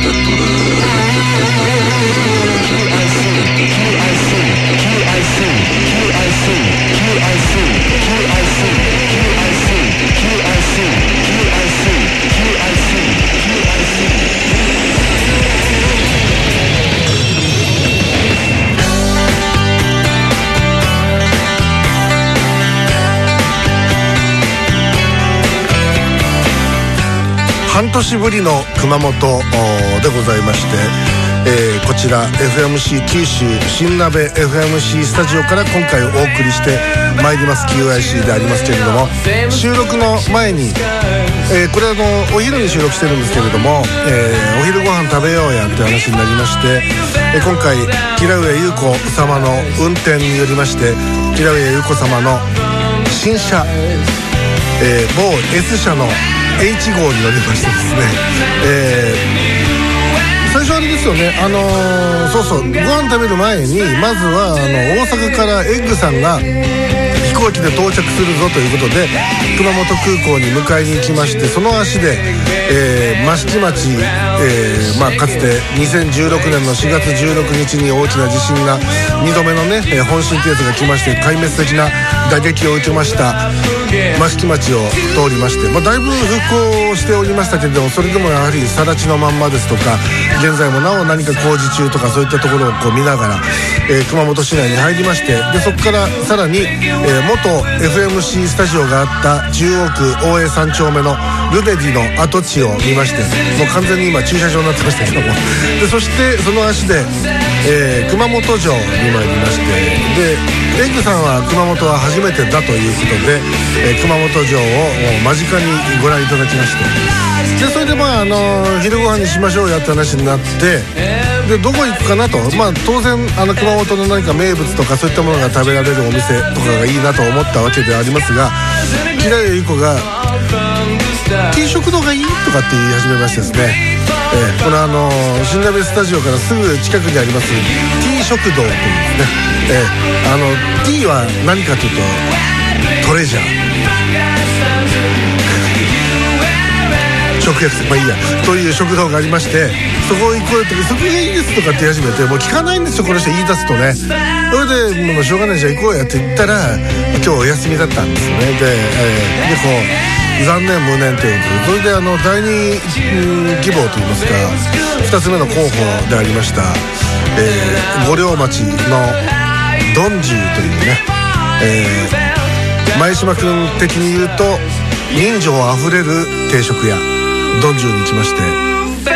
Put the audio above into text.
半年ぶりの熊本おーでございまして、えーこちら FMC 九州新鍋 FMC スタジオから今回お送りしてまいります QIC でありますけれども収録の前に、えーこれあのお昼に収録してるんですけれども、えーお昼ご飯食べようやって話になりまして、えー今回平上優子様の運転によりまして平上優子様の新車えー某 S 社の H 号に乗りましてですね、えー最初あれですよねあのーそうそうご飯食べる前にまずはあの大阪からエッグさんが飛行機で到着するぞということで熊本空港に迎えに行きましてその足で、えー、益城町、えーまあ、かつて2016年の4月16日に大きな地震が2度目のね、えー本震ってやつが来まして壊滅的な打撃を受けました益城町を通りまして、まあ、だいぶ復興しておりましたけれどもそれでもやはり更地のまんまですとか現在もなお何か工事中とかそういったところをこう見ながら、えー熊本市内に入りましてでそこからさらに、えー元 FMC スタジオがあった中央区大江三丁目のルデディの跡地を見ましてもう完全に今駐車場になってましたけども でそしてその足で、えー熊本城に参りましてでエッグさんは熊本は初めてだということで、えー熊本城をもう間近にご覧いただきましてでそれでまあ、あのー昼ご飯にしましょうやって話になってでどこ行くかなと、まあ、当然あの熊本の何か名物とかそういったものが食べられるお店とかがいいなと思ったわけではありますが平井由子が定食堂がいいとかって言い始めましてですね、えーこのあのー新鍋スタジオからすぐ近くにあります T 食堂というね、えーあの T は何かというとトレジャー食薬まあいいやという食堂がありましてそこ行こうとそこがいいですとかって言い始めてもう聞かないんですよこの人言い出すとねそれでもうしょうがないじゃあ行こうやって言ったら今日お休みだったんですねで,、えーでこう残念無念ということでそれであの第二うん希望といいますか2つ目の候補でありました、えー、五稜町のドンジューというね、えー前島君的に言うと人情あふれる定食屋ドンジューに来まして